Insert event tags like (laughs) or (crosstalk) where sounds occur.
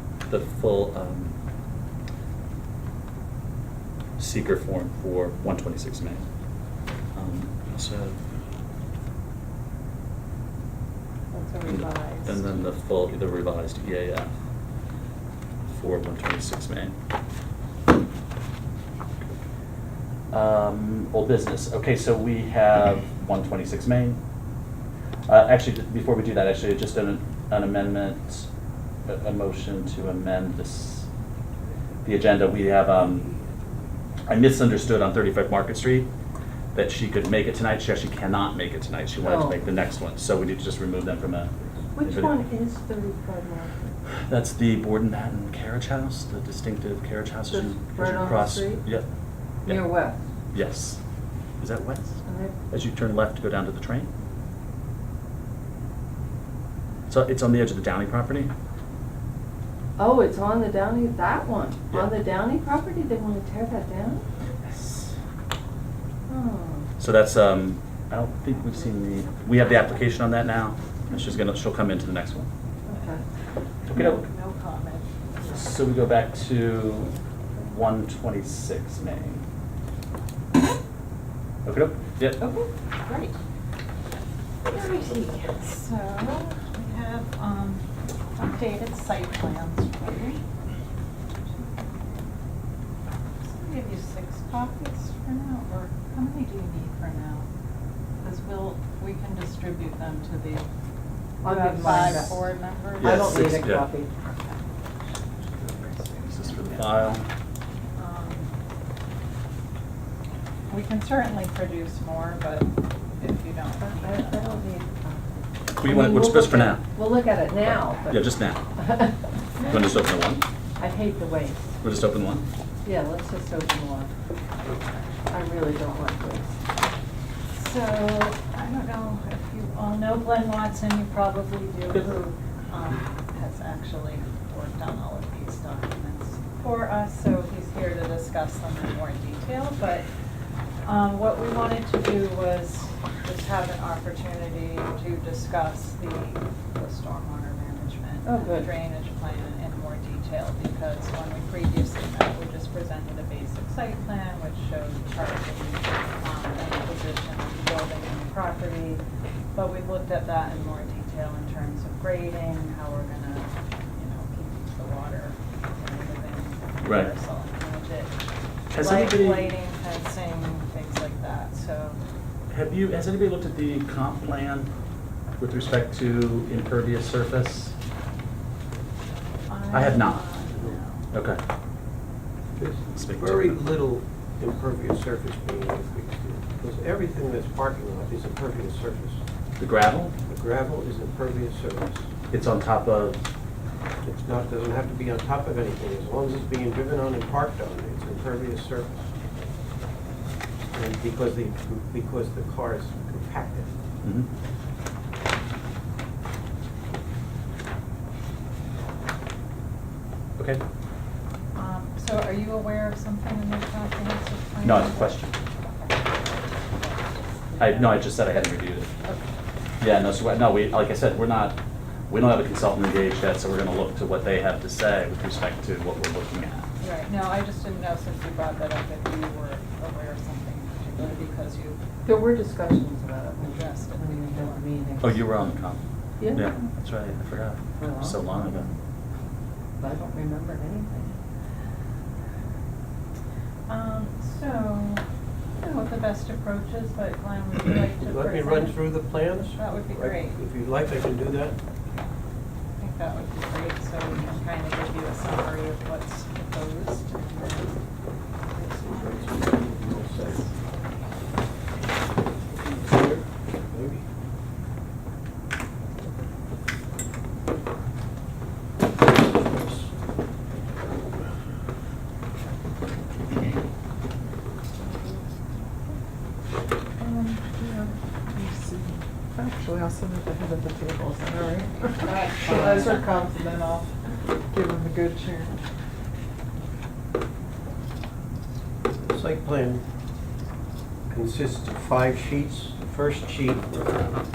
the full, um, seeker form for one twenty-six Main. Um, So, That's a and revised. and then the full, the revised EAF for one twenty-six Main. Um, old business, okay, so we have one twenty-six Main. Uh, actually, th- before we do that, actually, just an, an amendment, a, a motion to amend this, the agenda, we have, um, I misunderstood on thirty-five Market Street that she could make it tonight, she actually cannot make it tonight, she wanted to Oh. make the next one, so we need to just remove them from a. Which anybody- one is thirty-five Market? That's the Borden Patton Carriage House, the distinctive carriage house. as you- as That's right you on the cross- street? Yep. Yep. Near West. Yes. Is that west? And it- as you turn left to go down to the train. So it's on the edge of the Downey property? Oh, it's on the Downey, that one, Yeah. on the Downey property, they wanna tear that down? Yes. Oh, So that's, um, I don't think we've seen the, we have the application on that now, and she's gonna, she'll come into the next one. okay. Okay, No comment. so we go back to one twenty-six Main. Okay, yep, Okay, great. Alrighty, so we have um, updated site plans for you. So I'll give you six copies for now, or how many do you need for now? Because we'll, we can distribute them to the I'll you have give mine five back. board members. Yeah, I don't need a six, yeah. copy. this is for the file. Um, We can certainly produce more, but if you don't. I, I need them. don't need a copy. What do you I want, mean, what's we'll best for look at- now? We'll look at it now, but. Yeah, just now. You wanna just open the one? (laughs) I hate the waste. We'll just open one? Yeah, let's just open one. I really don't like waste. So, I don't know if you all know Glenn Watson, you probably do, who um, has actually worked on all of these documents for us, so he's here to discuss them in more detail, but um, what we wanted to do was just have an opportunity to discuss the the stormwater management Oh, good. drainage plan in more detail, because when we previously met, we just presented a basic site plan, which showed parking, um, and the position of the building and the property. But we've looked at that in more detail in terms of grading, how we're gonna, you know, keep the water within the Right. parcel and manage it. Has Light- anybody- Lighting, fencing, things like that, so. Have you, has anybody looked at the comp plan with respect to impervious surface? I have not. No. Okay. There's Speak to very them. little impervious surface being used, because everything that's parking lot is impervious surface. The gravel, The gravel is impervious surface. it's on top of, It's not, doesn't have to be on top of anything, as long as it's being driven on and parked on, it's impervious surface. And because the, because the car is compacted. Mhm. Okay, Um, So are you aware of something in the comprehensive plan? no, it's a question. I, no, I just said I hadn't reviewed it. Okay. Yeah, no, so, no, we, like I said, we're not, we don't have a consultant engaged yet, so we're gonna look to what they have to say with respect to what we're looking at. Right, no, I just didn't know since you brought that up if you were aware of something in particular because you There were discussions about it. when- addressed it when we had the before. meeting. Oh, you were on the comp? Yeah, That's right, I forgot, It was so long ago. but I don't remember anything. Um, so, I don't know what the best approach is, but Glenn, would you like to present? Let me run through the plans. That would be Right, great. If you'd like, I can do that. I think that would be great, so we can kind of give you a summary of what's proposed. Maybe. Um, Actually, I'll send it to him at the table, is that all right? Right. Those are comes, and then I'll give him a good chair. Site plan consists of five sheets. The first sheet, first